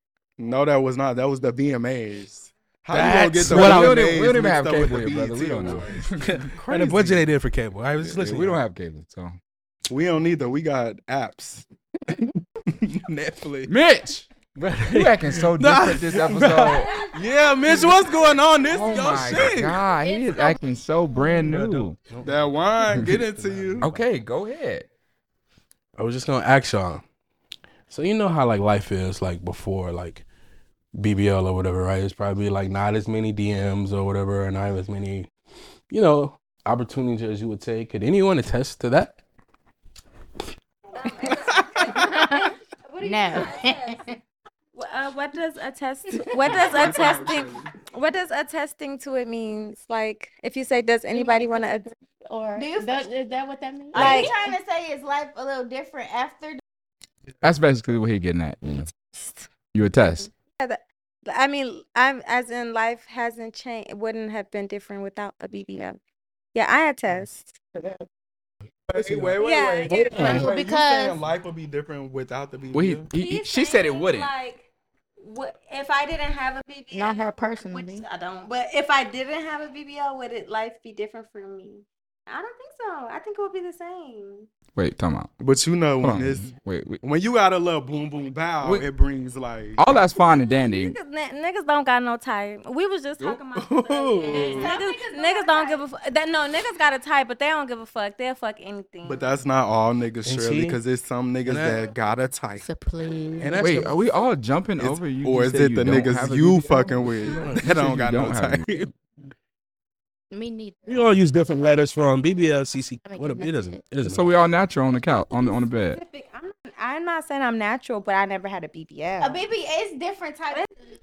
No, that was not. That was the VMAs. How you gonna That's get the what I VMAs was- we don't, we don't even mixed have up with cable the here, brother. We BET don't know. Awards? and the budget they did for cable. I was just listening. we don't have cable, so. We don't either. We got apps. Netflix. Mitch, you acting so Nah. different this episode. Yeah, Mitch, what's going on? This oh is your my shit. god, he is acting so brand No, new. don't. That wine get into you. Okay, go ahead. I was just gonna ask y'all. So you know how like life is like before like BBL or whatever, right? It's probably like not as many DMs or whatever, and not as many, you know, opportunities as you would take. Could anyone attest to that? No. Wh- Uh, what does attest? What does attesting? What does attesting to it means? Like, if you say, does anybody want to? or Do you- that, is that what that means? I'm Like- trying to say is life a little different after That's basically what he getting at. You, know. you a test. I mean, I'm as in life hasn't changed. Wouldn't have been different without a BBL. Yeah, Mm. I attest. Wait, wait, wait, Yeah, wait. yeah. Wait, wait, you saying Because- life would be different without the BBL? Well, he, he, he- she said it wouldn't. Like, what if I didn't have a BBL? Not her Which personally. I don't. But if I didn't have a BBL, would it life be different for me? I don't think so. I think it would be the same. Wait, time out. but you know Hold when on. this Wait, wait. when you got a little boom boom bow, Wait. it brings like All that's fine and dandy. Niggas, n- niggas don't got no type. We was just talking about Ooh. this the other day. niggas, niggas don't give a fuck. That no niggas got a type, but they don't give a fuck. They'll fuck anything. But that's not all niggas, And surely, see? because there's some niggas And that- that got a type. So please. And that's Wait, the- are we all jumping It's- over you? or You is said it you the don't niggas have a you BBL? fucking with You that don't got no don't have type? a me neither. you all use different letters from BBL, CC. I mean, What it doesn't. It doesn't. So we all natural on the couch, on the on the bed. Specific- I'm, not- I'm not saying I'm natural, but I never had a BBL. a BB is different type. of